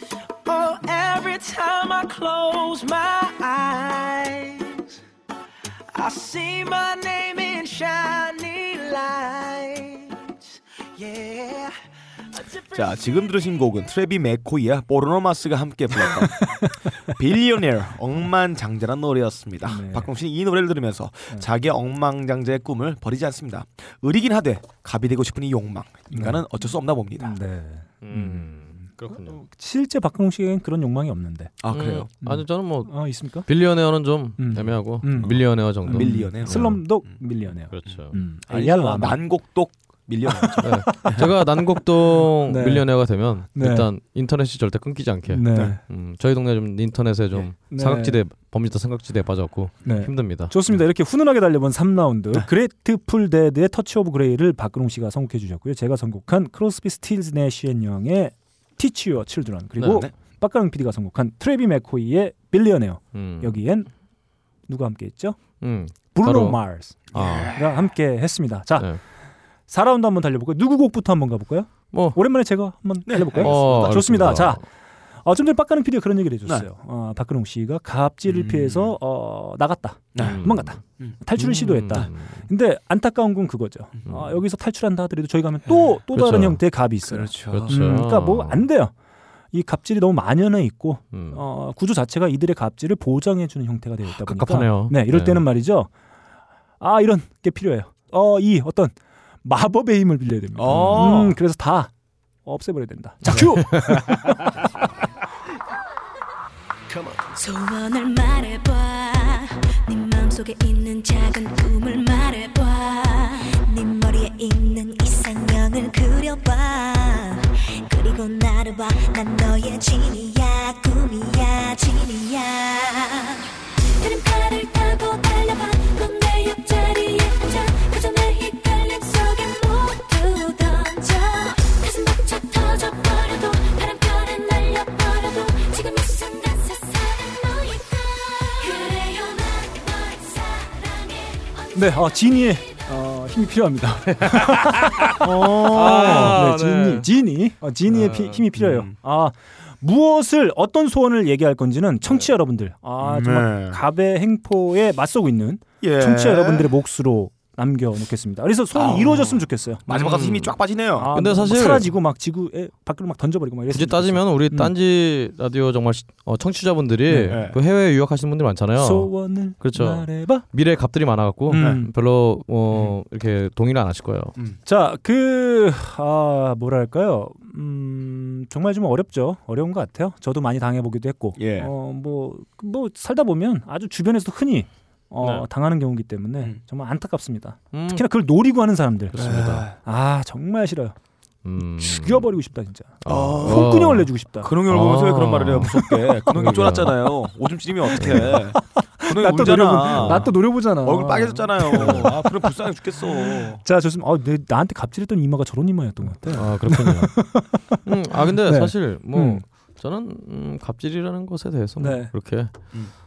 Oh, every time I close my eyes. I see my name in shiny lights. Yeah. 자, 지금 들으신 곡은 트레비 맥코이와 보르노마스가 함께 불렀던 빌리오네어 억만장자란 노래였습니다. 박홍 씨는 이 노래를 들으면서 자기의 억만장자의 꿈을 버리지 않습니다. 의리긴 하되 갑이 되고 싶은 이 욕망 인간은 어쩔 수 없나 봅니다. 음, 그렇군요. 네. 음. 어, 실제 박근홍 씨에겐 그런 욕망이 없는데. 아, 그래요? 아니 저는 뭐 어, 있습니까? 빌리어네어는 좀 애매하고 음. 밀리어네어 정도. 밀리어네어. 슬럼독 음. 밀리어네요. 그렇죠. 음. 아니, 난곡독 밀리언. 네. 제가 난곡동 네. 밀리언웨어가 되면 네. 일단 인터넷이 절대 끊기지 않게 네. 음, 저희 동네 좀 인터넷에 좀 네. 사각지대 범죄자 사각지대에 빠졌고 네. 힘듭니다. 좋습니다. 이렇게 훈훈하게 달려본 네. 3라운드 그레트풀 데드의 터치 오브 그레이를 박근홍 씨가 선곡해 주셨고요. 제가 선곡한 크로스비 스틸즈 내시앤 영의 티치 유어 칠드런 그리고 네, 네. 박가능 PD가 선곡한 트레비 맥코이의 빌리어네어 음. 여기엔 누가 함께 했죠? 음, 브루노 바로- 마스가 예. 아. 네. 함께 했습니다. 자 4라운드 한번 달려볼까요? 누구 곡부터 한번 가볼까요? 오랜만에 제가 한번 달려볼까요? 뭐. 네, 알겠습니다. 어, 좋습니다. 알겠습니다. 자 어, 좀 전에 빡가는 PD가 그런 얘기를 해줬어요. 네. 음. 어, 박근홍 씨가 갑질을 피해서 어, 나갔다, 네. 도망갔다, 음. 탈출을 시도했다. 근데 안타까운 건 그거죠. 어, 여기서 탈출한다 하더라도 저희 가면 또 또 음. 그렇죠. 다른 형태의 갑이 있어요. 그렇죠. 음. 그러니까 뭐 안 돼요. 이 갑질이 너무 만연해 있고 어, 구조 자체가 이들의 갑질을 보장해주는 형태가 되어 있다 보니까 갑갑하네요. 네, 이럴 네. 때는 말이죠. 아 이런 게 필요해요. 어, 이 어떤 마법의 힘을 빌려야 됩니다. 어. 음, 그래서 다 없애버려야 된다. 네. 자, 큐! 소원을 말해봐 네 마음속에 있는 작은 꿈을 말해봐 네 머리에 있는 이상형을 그려봐 그리고 나를 봐난 너의 진이야 꿈이야 진이야 드림카를 타고 달려봐 꼭 내 옆자리에 앉아 그저 내 헷갈림 속에 모두 던져 가슴 벅차 터져버려도 바람결에 날려버려도 지금 이 순간 세상은 너니까 그래요 난널 사랑해 네, 어, 지니의 어, 힘이 필요합니다. 어, 아, 네. 아, 음. 네, 지니, 지니, 어, 지니의 피- 힘이 필요해요. 아 무엇을 어떤 소원을 얘기할 건지는 네. 청취자 여러분들 아 음, 정말 네. 갑의 행포에 맞서고 있는 예. 청취자 여러분들의 몫으로 남겨놓겠습니다. 그래서 소원이 아우. 이루어졌으면 좋겠어요. 마지막 가서 힘이 쫙 빠지네요. 아, 근데 뭐 사실- 사라지고 막 지구에 밖으로 막 던져버리고 막 굳이 이랬으면 따지면 우리 음. 딴지 라디오 정말 시- 어, 청취자분들이 네. 그 해외에 유학하시는 분들 많잖아요. 소원을 어. 그렇죠. 말해봐. 미래 갑들이 많아갖고 음. 별로 어, 이렇게 동의를 안 하실 거예요. 자, 그, 아, 뭐랄까요. 음, 정말 좀 어렵죠. 어려운 것 같아요. 저도 많이 당해보기도 했고. 예. 어, 뭐, 뭐, 살다 보면 아주 주변에서 흔히 어, 네. 당하는 경우기 때문에 정말 안타깝습니다. 음. 특히나 그걸 노리고 하는 사람들. 음. 그렇습니다. 아, 정말 싫어요. 음. 죽여버리고 싶다, 진짜. 아. 손구녕을 내주고 싶다. 근홍이 보면서 왜 그런 말을 해요? 무섭게. 근홍이 쫄았잖아요. 오줌 찌르면 어떡해. 근홍이 나또 울잖아. 노려보, 나또 노려보잖아. 얼굴 빨개졌잖아요. 아, 그럼 불쌍해 죽겠어. 자, 좋습니다. 어, 내, 나한테 갑질했던 이마가 저런 이마였던 것 같아. 아, 그렇군요. 음, 아 근데 네. 사실 뭐 음. 저는 음, 갑질이라는 것에 대해서 뭐 네. 그렇게